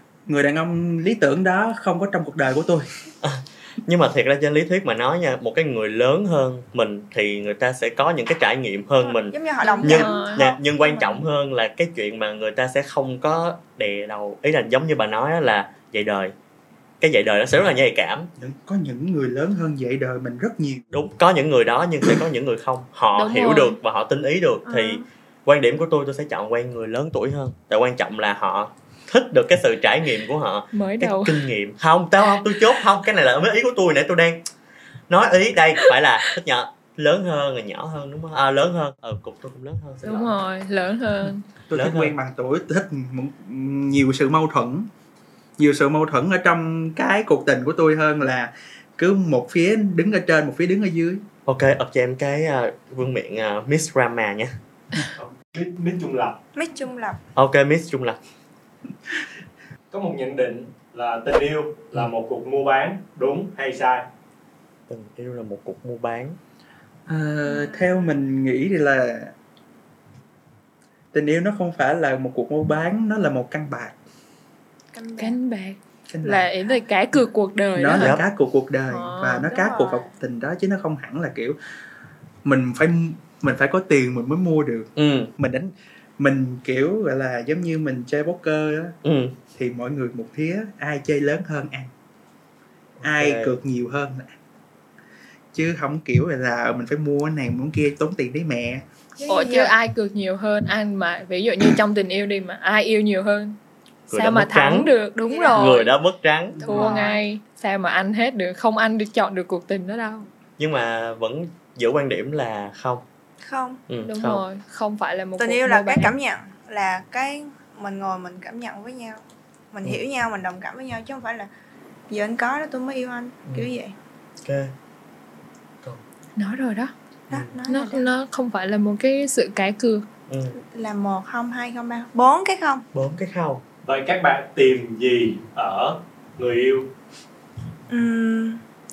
người đàn ông lý tưởng đó không có trong cuộc đời của tôi nhưng mà thiệt ra trên lý thuyết mà nói nha một cái người lớn hơn mình thì người ta sẽ có những cái trải nghiệm hơn mình giống như họ đồng nhưng cảm Ờ. nè, nhưng quan trọng hơn là cái chuyện mà người ta sẽ không có đè đầu ý là giống như bà nói á là dạy đời cái dạy đời nó sẽ rất là nhạy cảm Những- có những người lớn hơn vậy đời mình rất nhiều đúng có những người đó nhưng sẽ có những người không họ Đúng hiểu rồi. được và họ tin ý được Ờ. thì quan điểm của tôi tôi sẽ chọn quen người lớn tuổi hơn tại quan trọng là họ thích được cái sự trải nghiệm của họ mới cái đầu kinh nghiệm không tao không tôi chốt không cái này là ý của tôi nãy tôi đang nói ý đây phải là thích nhỏ lớn hơn rồi nhỏ hơn đúng không à, lớn hơn ờ cục tôi cũng lớn hơn xin đúng lỗi. rồi lớn hơn tôi Lớn thích hơn. quen bằng tuổi tôi thích m- nhiều sự mâu thuẫn nhiều sự mâu thuẫn ở trong cái cuộc tình của tôi hơn là cứ một phía đứng ở trên một phía đứng ở dưới Ok, up cho em cái à, vương miện à, Miss Rama nha. Miss- Miss trung lập mít chung lập Ok, Miss Trung Lập. có một nhận định là tình yêu là một cuộc mua bán đúng hay sai Tình yêu Ừ, là một cuộc mua bán. Ờ, theo mình nghĩ thì là tình yêu nó không phải là một cuộc mua bán nó là một căn bạc canh bạc. cánh bạc Căn bạc. là ý là cá cược cuộc đời nó đó là hả? cá cược cuộc đời Ờ, và nó đúng cá cược rồi. vào cuộc tình đó chứ nó không hẳn là kiểu mình phải mình phải có tiền mình mới mua được Ừ, mình đánh mình kiểu gọi là giống như mình chơi poker á ừ. thì mỗi người một thía ai chơi lớn hơn ăn ai Ok. cược nhiều hơn là ăn. chứ không kiểu là mình phải mua cái này muốn kia tốn tiền đấy mẹ Ủa Giống như chứ ai cược nhiều hơn anh mà ví dụ như trong tình yêu đi mà ai yêu nhiều hơn Người sao đã mà mất thắng trắng. được đúng Người rồi Người đã mất trắng. Đúng thua rồi. ngay sao mà anh hết được không anh được chọn được cuộc tình đó đâu Nhưng mà vẫn giữ quan điểm là không. không Ừ, đúng không. rồi không phải là một tình cuộc yêu là mua cái bán. cảm nhận là cái mình ngồi mình cảm nhận với nhau mình Ừ. hiểu nhau mình đồng cảm với nhau chứ không phải là giờ anh có đó tôi mới yêu anh Ừ. kiểu vậy Ok. nói rồi đó đó Ừ. nó nó là, nó không phải là một cái sự cá cược Ừ, là một không hai không ba bốn cái không bốn cái không. vậy các bạn tìm gì ở người yêu Ừm,